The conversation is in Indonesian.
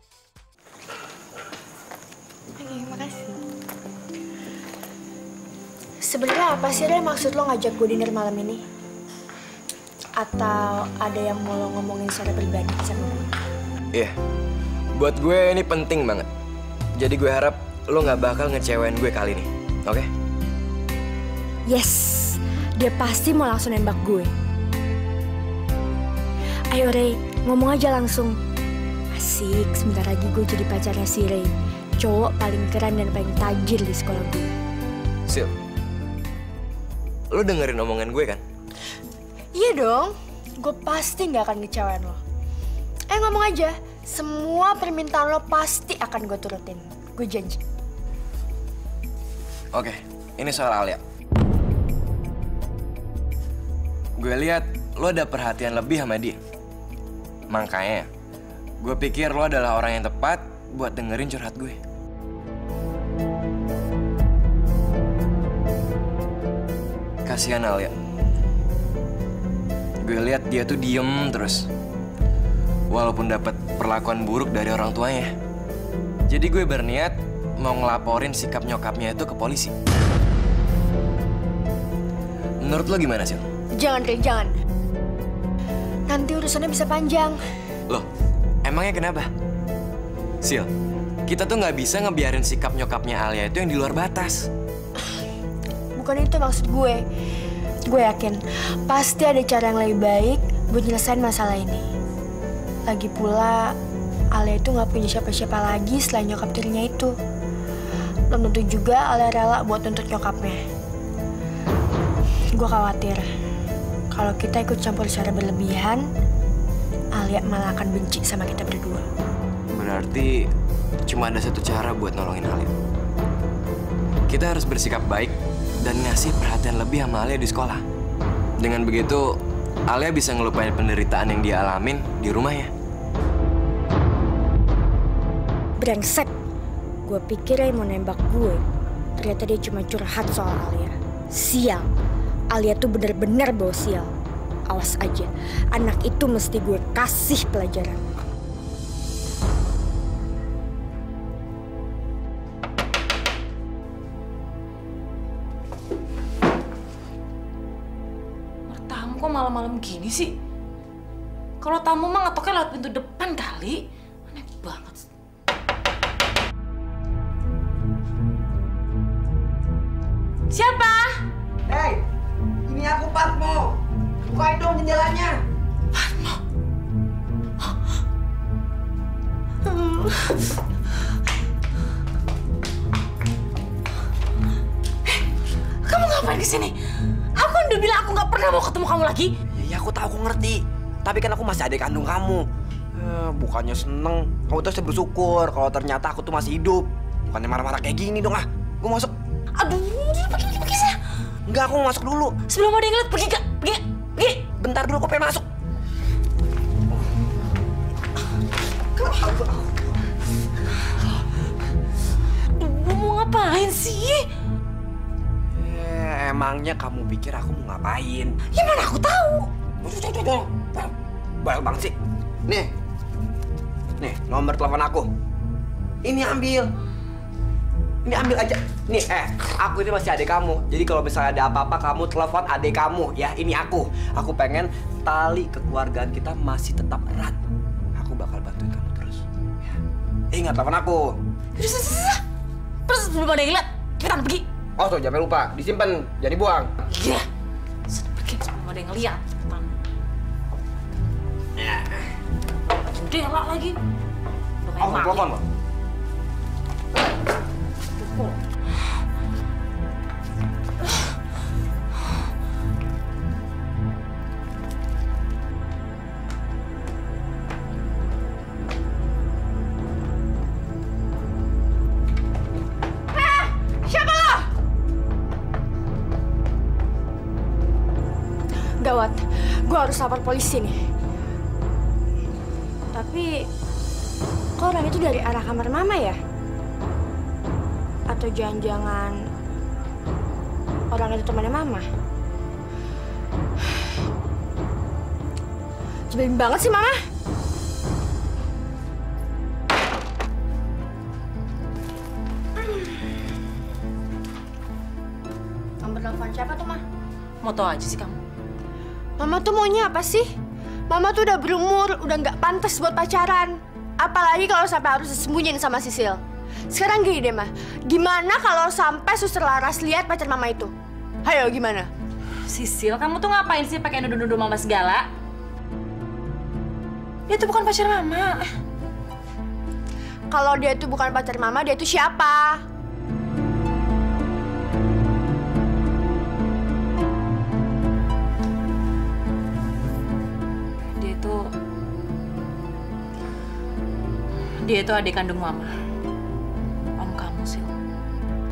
Sebenarnya apa sih Ray maksud lo ngajak gue dinner malam ini? Atau ada yang mau lo ngomongin secara pribadi sama gue? Iya, buat gue ini penting banget. Jadi gue harap lo gak bakal ngecewain gue kali ini, oke? Yes, dia pasti mau langsung nembak gue. Ayo Ray, ngomong aja langsung. Asik, sebentar lagi gue jadi pacarnya si Ray. Cowok paling keren dan paling tajir di sekolah gue. Sil, lo dengerin omongan gue kan? Iya dong, gue pasti nggak akan ngecewain lo. Eh ngomong aja, semua permintaan lo pasti akan gue turutin. Gue janji. Oke, ini soal Alia. Gue lihat lo ada perhatian lebih sama dia. Makanya, gue pikir lo adalah orang yang tepat buat dengerin curhat gue. Kasihan Alia. Gue lihat dia tuh diem terus. Walaupun dapat perlakuan buruk dari orang tuanya. Jadi gue berniat mau ngelaporin sikap nyokapnya itu ke polisi. Menurut lo gimana sih? Jangan, Dre, jangan. Nanti urusannya bisa panjang. Loh, emangnya kenapa? Sil, kita tuh nggak bisa ngebiarin sikap nyokapnya Alia itu yang di luar batas. Bukan itu maksud gue. Gue yakin pasti ada cara yang lebih baik buat nyelesain masalah ini. Lagi pula, Alia itu nggak punya siapa-siapa lagi selain nyokap tirinya itu. Belum tentu juga Alia rela buat nuntut nyokapnya. Gue khawatir kalau kita ikut campur secara berlebihan, Alia malah akan benci sama kita berdua. Berarti cuma ada satu cara buat nolongin Alia. Kita harus bersikap baik dan ngasih perhatian lebih sama Alia di sekolah. Dengan begitu, Alia bisa ngelupain penderitaan yang dia alamin di rumahnya. Brengsek. Gue pikir dia mau nembak gue. Ternyata dia cuma curhat soal Alia. Sial. Alia tuh bener-bener bawa sial. Awas aja. Anak itu mesti gue kasih pelajaran. Gini sih? Kalau tamu mah ngetoknya lewat pintu depan kali. Aneh banget. Siapa? Hei, ini aku Patmo. Bukain dong jendelanya. Kamu ngapain di sini? Aku kan udah bilang aku nggak pernah mau ketemu kamu lagi. Aku ngerti. Tapi kan aku masih adik kandung kamu. Eh, bukannya seneng, kamu tuh harus bersyukur kalau ternyata aku tuh masih hidup. Bukannya marah-marah kayak gini dong ah. Gue masuk. Aduh, pergi, pergi, pergi sana. Enggak, aku mau masuk dulu. Sebelum ada yang ngeliat, pergi gak? Pergi, pergi. Bentar dulu, aku pengen masuk. Aduh, mau ngapain sih? Eh, emangnya kamu pikir aku mau ngapain? Ya mana aku tahu. Banyak banget sih. Nih. Nih, nomor telepon aku. Ini ambil. Ini ambil aja. Nih, eh, aku ini masih adik kamu. Jadi kalau misalnya ada apa-apa, kamu telepon adik kamu. Ya, ini aku. Aku pengen tali kekeluargaan kita masih tetap erat. Aku bakal bantuin kamu terus. Ya. Ingat telepon aku. Terus, terus, terus. Terus sebelum ada yang ngeliat, cepetan pergi. Oh, tuh jangan lupa. Disimpan, jadi buang. Iya. Sudah pergi sebelum ada yang ngeliat. Jendela lagi. Oh, maling. telepon. Siapa lo? Gawat, gue harus lapor polisi nih. Orang itu dari arah kamar mama ya? Atau jangan-jangan orang itu temannya mama? Jebelin banget sih mama. Nomor telepon siapa tuh, mah? Mau tau aja sih kamu. Mama tuh maunya apa sih? Mama tuh udah berumur, udah nggak pantas buat pacaran. Apalagi kalau sampai harus disembunyiin sama Sisil. Sekarang gini deh, mah. Gimana kalau sampai suster Laras lihat pacar mama itu? Hayo, gimana? Sisil, kamu tuh ngapain sih pakai nuduh-nuduh mama segala? Dia tuh bukan pacar mama. Kalau dia itu bukan pacar mama, dia itu siapa? Dia itu adik kandung mama. Om